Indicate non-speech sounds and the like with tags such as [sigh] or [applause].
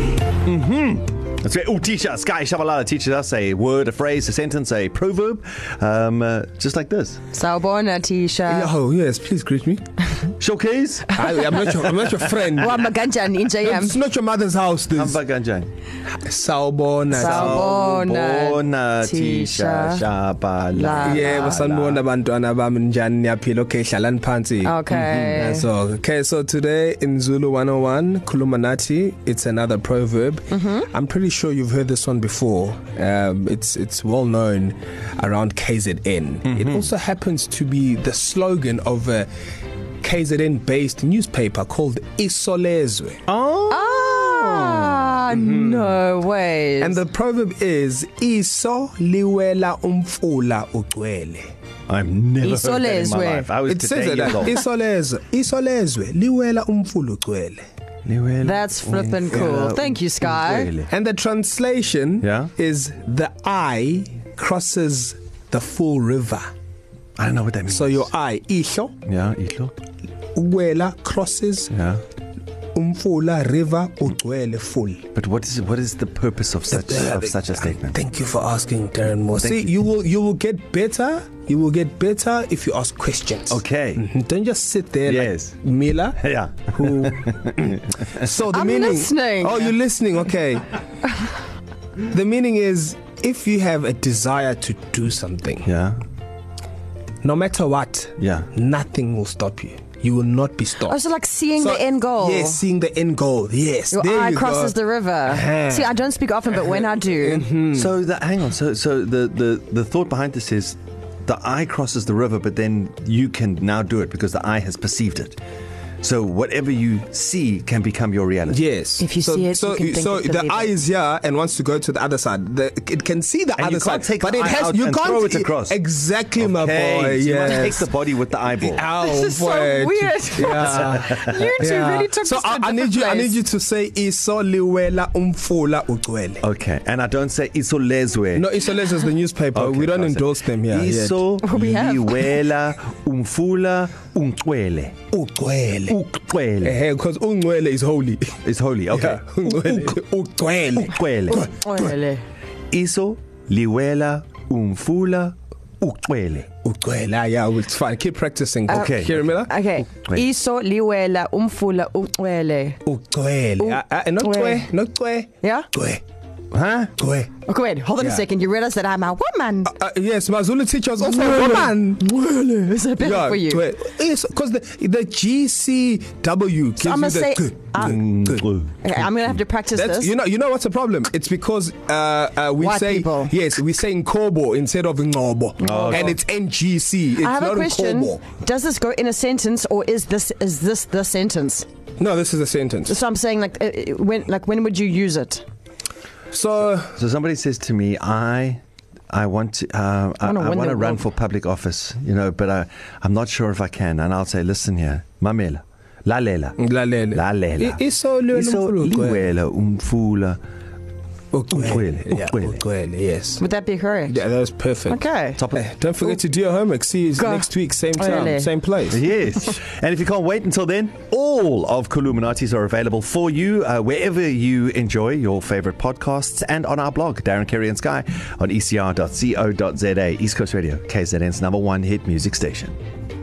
That's it. Oh, teach us. Sky Shabalala teaches us a word, a phrase, a sentence, a proverb, um, uh, just like this. Sawbona Tisha. Oh yes, please greet me. [laughs] Showcase. I, I'm not your, I'm not your friend. Uhamba kanjani [laughs] intsha It's yami? not your mother's house. This Hamba kanjani? sawubona. Sawbona Bona Tisha Tisha Shabalala. La. Yebo sanibona bantwana bami njani niyaphila okay hlalani phansi. Okay. Mhm. So okay so today in Zulu 101 khuluma nathi it's another proverb. Mm-hmm. I'm pretty sure you've heard this one before. Um it's it's well known around KZN. Mm-hmm. It also happens to be the slogan of a KZN based newspaper called Isolezwe. Ah, no way. Mm-hmm. And the proverb is iso liwela umfula ugcwele. I've never heard that in my Isolezwe. life. I was It says Oh, today it like years old. isolezwe, isolezwe liwela umfula ugcwele. That's flippin' cool. Thank you, Sky. And the translation Yeah. is the eye crosses the full river. I don't know what that means. So your eye ihlo yeah, ihlo. uwela crosses Yeah. umfula river ugcwele full. But what is what is the purpose of such of such a statement? Thank you for asking Darren Moore. Thank See, you. you. you will you will get better. You will get better if you ask questions. Okay. Mhm. Don't just sit there Yes. like Mila. Yeah. [laughs] Who So the I'm meaning listening. Oh, you're listening. [laughs] Okay. the meaning is if you have a desire to do something, Yeah. no matter what, Yeah. nothing will stop you. You will not be stopped. Oh, so like seeing the end goal. Yes, seeing the end goal. Yes. Your there eye you crosses go. the river. Uh-huh. See, I don't speak often, but when I [laughs] do, Hmm. Mm. So the hang on. So so the the the thought behind this is the eye crosses the river, but then you can now do it because the eye has perceived it. So whatever you see can become your reality. Yes. If you so, see it, so you can think so it, the believe eye it. is here and wants to go to the other side. The, it can see the And other you can't side, take but the it eye has out you and can't throw it across. Exactly, my boy. Hey, so you must Yes. take the body with the eyeball. Ow, This is so boy. weird. [laughs] [laughs] Yeah. you two yeah. really took so this to I, a I need different you. I need place. you to say iso liwela umfula ugcwele. Okay, and I don't say isolezwe. No, Isolezwe is the newspaper. Okay, we don't I said- endorse them here. Iso [laughs] We have. liwela umfula [laughs] ungcwele. ugcwele. Ugcwele Eh, because ungcwele is holy. [laughs] is holy. Okay. Yeah, [laughs] ungcwele. Ugcwele. [laughs] Ugcwele. Oyele. Iso liwela umfula ugcwele. Ugcwele. Ah, Yeah, it's fine. Keep practicing. Okay. Kirimela. Okay. Wait. Iso liwela umfula ugcwele. Ugcwele. Ah, ah, Not Ugcwele. cwe. Not cwe. Yeah? Cwe. Huh? Cwe. Okay, wait. Hold on yeah. a Yeah. second. You realize that I'm a woman. Uh, yes, my Zulu teacher was also a woman. Is that better yeah, for you? Yes, because the, the GCW gives I'm you gonna the say- g, I'm- Mm, g, g. Okay, I'm gonna have to practice That's, this. you know, you know what's the problem? It's because uh, uh, we White say people. yes, we say Nkobo instead of Ngobo, oh, and it's NGC. It's I have not a question. Nkobo. Does this go in a sentence, or is this is this the sentence? No, this is a sentence. So I'm saying, like, uh, uh, when like when would you use it? So So somebody says to me, I. I want to. Uh, I, Wanna I win want to the run world. for public office, you know, but I, I'm not sure if I can. And I'll say, listen here, mamela, lalela, Lalela. lalela. I- iso liwela umfula ugcwele. liwela umfula. Ugcwele, Yeah, ugcwele. ugcwele, yes. Would that be correct? Yeah, that was perfect. Okay. Top of Eh, Don't forget to do your homework. See you Go. next week, same time, Olele. same place. Yes. [laughs] and if you can't wait until then, all of Columinatis are available for you uh, wherever you enjoy your favorite podcasts and on our blog, Darren Kerry and Sky, on E ecr.co.za, East Coast Radio, KZN's number one hit music station.